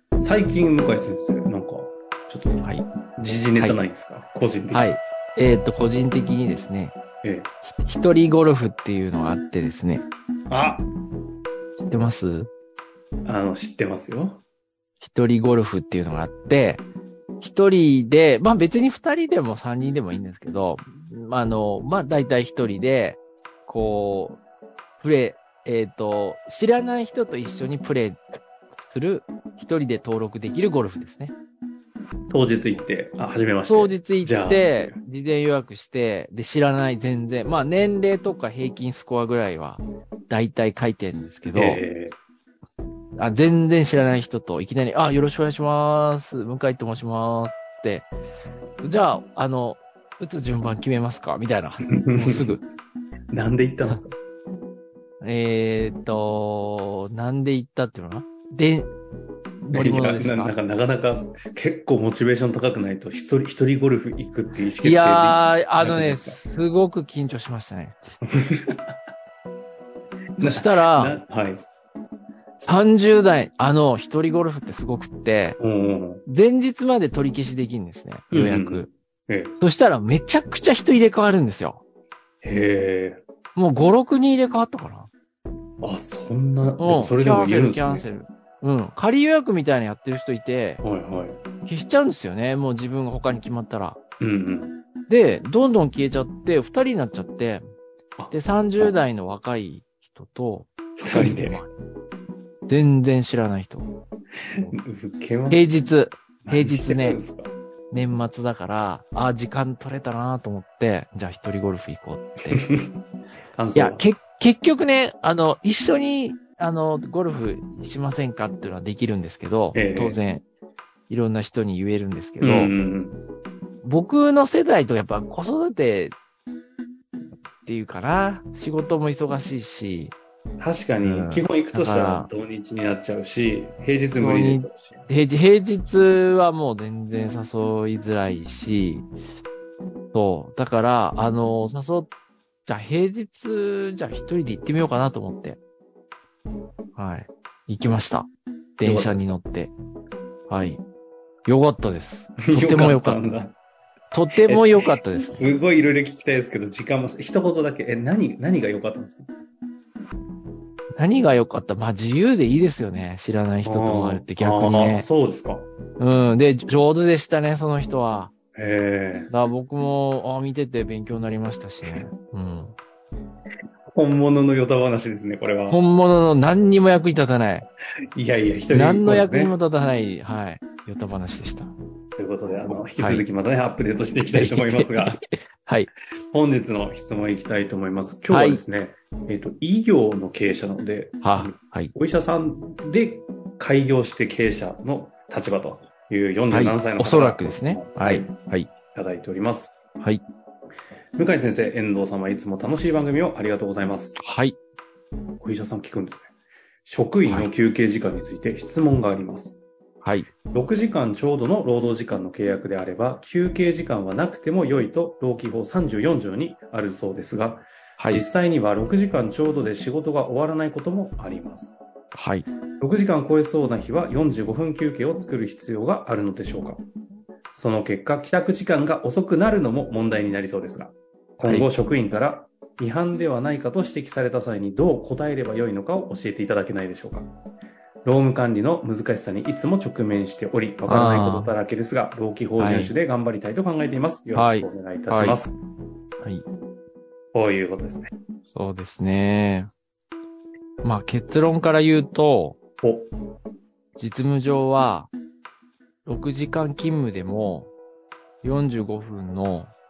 最近、向井先生、なんか、ちょっと、はい。時事ネタないですか、個人的に。はい。えっ、と、個人的にですね、ええひ一人ゴルフっていうのがあってですね、あ、知ってますあの、知ってますよ。一人ゴルフっていうのがあって、一人で、まあ別に二人でも三人でもいいんですけど、まああの、まあ大体一人で、こう、プレイ、えっ、と、知らない人と一緒にプレイする、一人で登録できるゴルフですね。当日行って、あ、初めまして。当じ日行ゃっあて、事前予約して、で、知らない全然。まあ、年齢とか平均スコアぐらいは、だいたい書いてるんですけど、ええあ、全然知らない人といきなり、あ、よろしくお願いします。向井と申します。って、じゃあ、あの、打つ順番決めますかみたいな。もうすぐ。 なんで行ったんですかえーっと、なんで行ったっていうのかなで、乗り物ですいやなかんかなかなか、結構モチベーション高くないと、一人、一人ゴルフ行くっていう意識いやー、あのなんね、ですかすごく緊張しまし たね。なそしたら、なはい。 30代、あの、一人ゴルフってすごくって、うんうんうん。前日まで取り消しできるんですね、予約。うんうんえそしたらめちゃくちゃ人入れ替わるんですよ。えへえもう5、6人入れ替わったかな。あ、そんな、うん、それでもキ言えるんャンセル、でキすャンね。セル。うん、仮予約みたいなのやってる人いて、はいはい。消しちゃうんですよね、もう自分が他に決まったら。うんうん。で、どんどん消えちゃって、2人になっちゃってあ、で、30代の若い人と、二人で。全然知らない人。受けま平日、平日何ねしてるんですか年末だから、あー時間取れたなと思って、じゃあ一人ゴルフ行こう って。い感想はや、け、結局ね、あの、一緒に、あの、ゴルフしませんかっていうのはできるんですけど、ええ当然、いろんな人に言えるんですけうど、んうん僕の世代とやっぱ子育てっていうかな、仕事も忙しいし、うん。確かうんに、基本行くとしたらだ土日になっちゃうし、平日無理ですし。平日、平日はもう全然誘いづらいし、そう。だから、あの、誘っ、じゃあ平日、じゃあ一人で行ってみようかなと思って。はい。行きました。電車に乗って。はい。よかったです。とても良かったんだ。とても良かったです。すごいいろいろ聞きたいですけど、時間も、一言だけ、え、何、何が良かったんですか何が良かったまあ自由でいいですよね。知らない人と会えるって逆にあーね。そうですか。うん。で、上手でしたね、その人は。へえ。だから僕も、あ見てて勉強になりましたしね。うん。本物のヨタ話ですね、これは。本物の何にも役に立たない。いやいや、一人何の役にもね。立たない、はい。ヨタ話でした。ということで、あの、引き続きまたね、アップデートしていきたいと思いますが。 はい。本日の質問いきたいと思います。今日はですね、えっ、と、医業の経営者なので、は、はい。お医者さんで開業して経営者の立場というはい47歳の方、おそらくですね。ははい。いい。はい。ただいております。はい。向井先生、遠藤様、いつも楽しい番組をありがとうございます。はい。お医者さん聞くんですね。職員の休憩時間について質問があります。はい。 6時間ちょうどの労働時間の契約であれば、休憩時間はなくても良いと、労基法34条にあるそうですが、は実い。際には6時間ちょうどで仕事が終わらないこともあります。はい。 6時間超えそうな日は45分休憩を作る必要があるのでしょうかその結果、帰宅時間が遅くなるのも問題になりそうですが、今後職員から違反ではないかと指摘された際にどう答えればよいのかを教えていただけないでしょうか労務管理の難しさにいつも直面しており、わからないことだらけですが、労基法遵守で頑張りたいと考えています。よろしくお願いいたします。はい。こういうことですね。そうですね。まあ結論から言うと、お、実務上は、6時間勤務でも、45分の